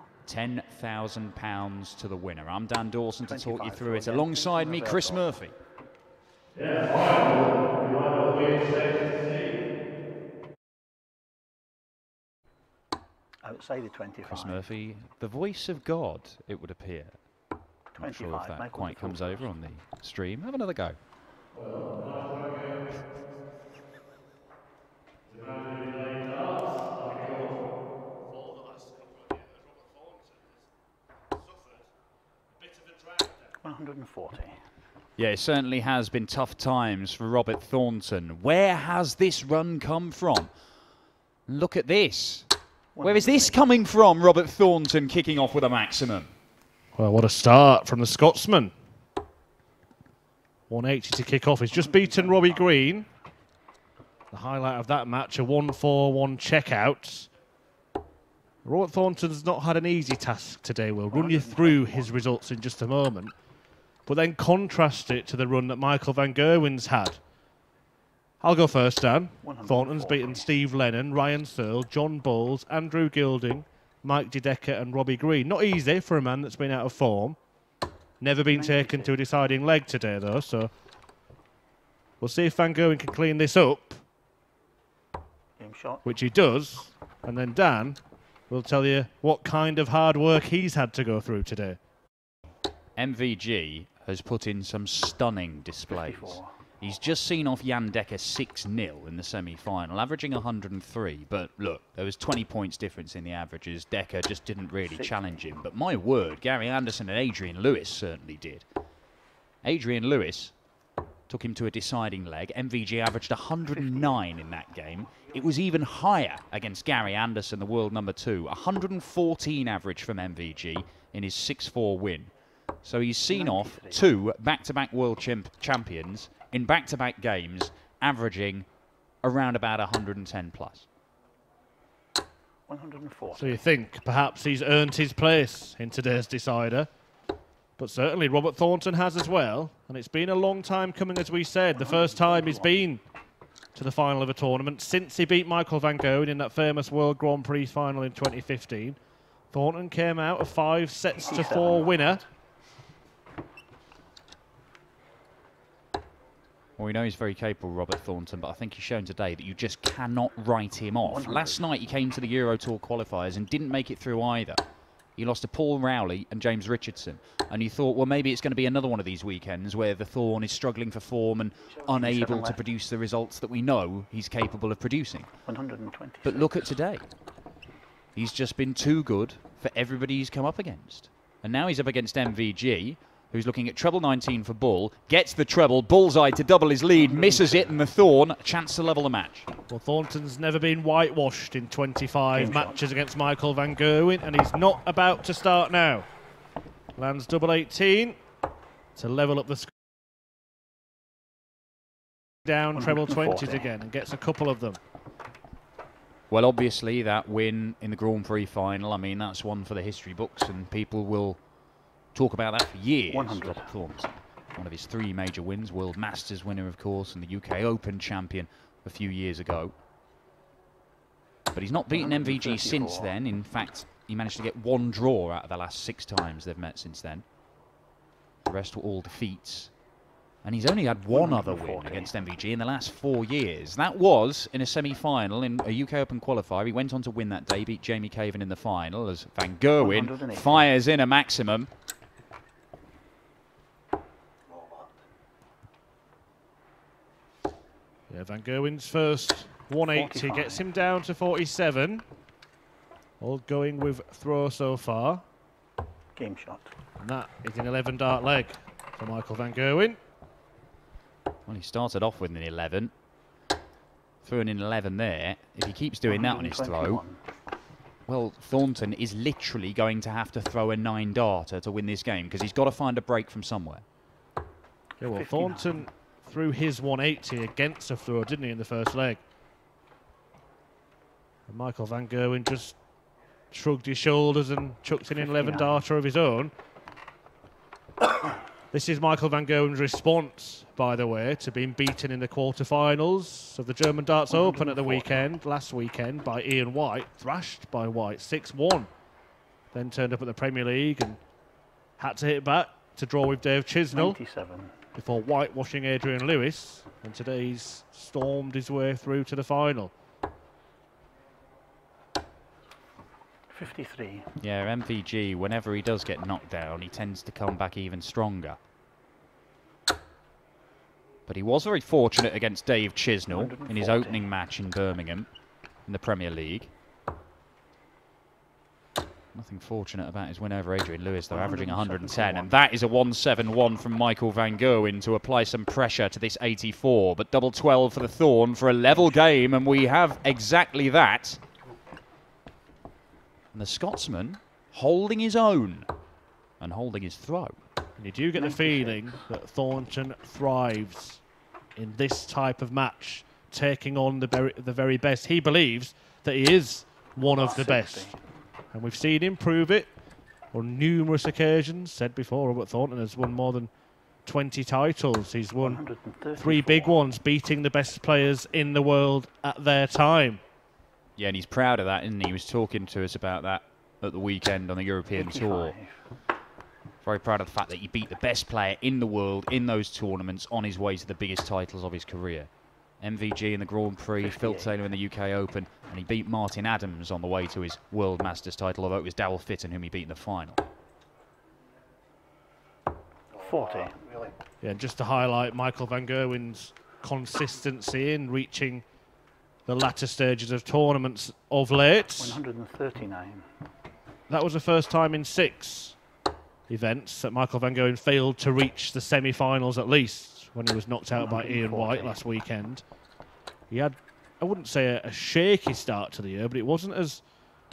£10,000 to the winner. I'm Dan Dawson to talk you through it. Alongside me, Chris Murphy. Outside the 25. Chris Murphy, the voice of God, it would appear. I'm Not sure if 25, that Michael quite comes over on the stream. Have another go. One hundred and forty. Yeah, it certainly has been tough times for Robert Thornton. Where has this run come from? Look at this. Where is this coming from, Robert Thornton kicking off with a maximum? Well, what a start from the Scotsman. 180 to kick off. He's just beaten Robbie Green. The highlight of that match, a 1 4 1 checkout. Robert Thornton's not had an easy task today. We'll run you through his results in just a moment. But then contrast it to the run that Michael Van Gerwen's had. I'll go first, Dan. Thornton's beaten Steve Lennon, Ryan Searle, John Bowles, Andrew Gilding, Mike De Decker, and Robbie Green. Not easy for a man that's been out of form. Never been taken to a deciding leg today, though, so we'll see if Van Gerwen can clean this up, Game shot. which he does. And then Dan will tell you what kind of hard work he's had to go through today. MVG has put in some stunning displays. 54. He's just seen off Jan Dekker 6 0 in the semi final, averaging 103. But look, there was 20 points difference in the averages. Dekker just didn't really challenge him. But my word, Gary Anderson and Adrian Lewis certainly did. Adrian Lewis took him to a deciding leg. MVG averaged 109 in that game. It was even higher against Gary Anderson, the world number two. 114 average from MVG in his 6 4 win. So he's seen off two back to back world champ- champions in back to back games, averaging around about 110 plus. 140. So you think perhaps he's earned his place in today's decider. But certainly Robert Thornton has as well. And it's been a long time coming, as we said. The first time he's been to the final of a tournament since he beat Michael Van Gerwen in that famous World Grand Prix final in 2015. Thornton came out a five sets to four winner. Well, we know he's very capable, Robert Thornton, but I think he's shown today that you just cannot write him off. 100. Last night he came to the Euro Tour qualifiers and didn't make it through either. He lost to Paul Rowley and James Richardson. And you thought, well, maybe it's going to be another one of these weekends where the Thorn is struggling for form and unable to produce the results that we know he's capable of producing. 120. But look at today. He's just been too good for everybody he's come up against. And now he's up against MVG, who's looking at treble 19 for Bull, gets the treble, bullseye to double his lead, misses it, and the Thorn, a chance to level the match. Well, Thornton's never been whitewashed in 25 Game shot. matches against Michael Van Gerwen, and he's not about to start now. Lands double 18 to level up the score. Down treble 20s again and gets a couple of them. Well, obviously, that win in the Grand Prix final, I mean, that's one for the history books, and people will talk about that for years. 100. Robert Thornton. One of his three major wins, World Masters winner, of course, and the UK Open champion a few years ago. But he's not beaten MVG since then. In fact, he managed to get one draw out of the last six times they've met since then. The rest were all defeats. And he's only had one other win against MVG in the last four years. That was in a semi-final in a UK Open qualifier. He went on to win that day, beat Jamie Caven in the final as Van Gerwen fires in a maximum. Yeah, Van Gerwen's first 180 45. gets him down to 47. All going with throw so far. Game shot. And that is an 11 dart leg for Michael Van Gerwen. Well, he started off with an 11. Threw in an 11 there. If he keeps doing that on his throw, well, Thornton is literally going to have to throw a nine darter to win this game because he's got to find a break from somewhere. Yeah, well, 59. Thornton threw his 180 against a throw, didn't he, in the first leg? And Michael Van Gerwen just shrugged his shoulders and chucked in an 11 59. darter of his own. this is Michael Van Gerwen's response, by the way, to being beaten in the quarterfinals of the German Darts Open at the weekend, last weekend, by Ian White, thrashed by White 6 1. Then turned up at the Premier League and had to hit back to draw with Dave Chisnall 97. Before whitewashing Adrian Lewis, and today he's stormed his way through to the final. 53. Yeah, MVG, whenever he does get knocked down, he tends to come back even stronger. But he was very fortunate against Dave Chisnall in his opening match in Birmingham in the Premier League. Nothing fortunate about his win over Adrian Lewis, though, averaging 110. And that is a 171 from Michael Van Gerwen to apply some pressure to this 84. But double 12 for the Thorn for a level game, and we have exactly that. And the Scotsman holding his own and holding his throw. And you do get the feeling that Thornton thrives in this type of match, taking on the very, the very best. He believes that he is one of the best. And we've seen him prove it on numerous occasions. Said before, Robert Thornton has won more than 20 titles. He's won three big ones, beating the best players in the world at their time. Yeah, and he's proud of that, isn't he? He was talking to us about that at the weekend on the European Tour. Very proud of the fact that he beat the best player in the world in those tournaments on his way to the biggest titles of his career. MVG in the Grand Prix, Phil Taylor in the UK Open, and he beat Martin Adams on the way to his World Masters title, although it was Darryl Fitton whom he beat in the final. 40. really? Yeah, just to highlight Michael Van Gerwen's consistency in reaching the latter stages of tournaments of late. 139. That was the first time in six events that Michael Van Gerwen failed to reach the semi-finals at least when he was knocked out by Ian White last weekend. He had, I wouldn't say a, a shaky start to the year, but it wasn't as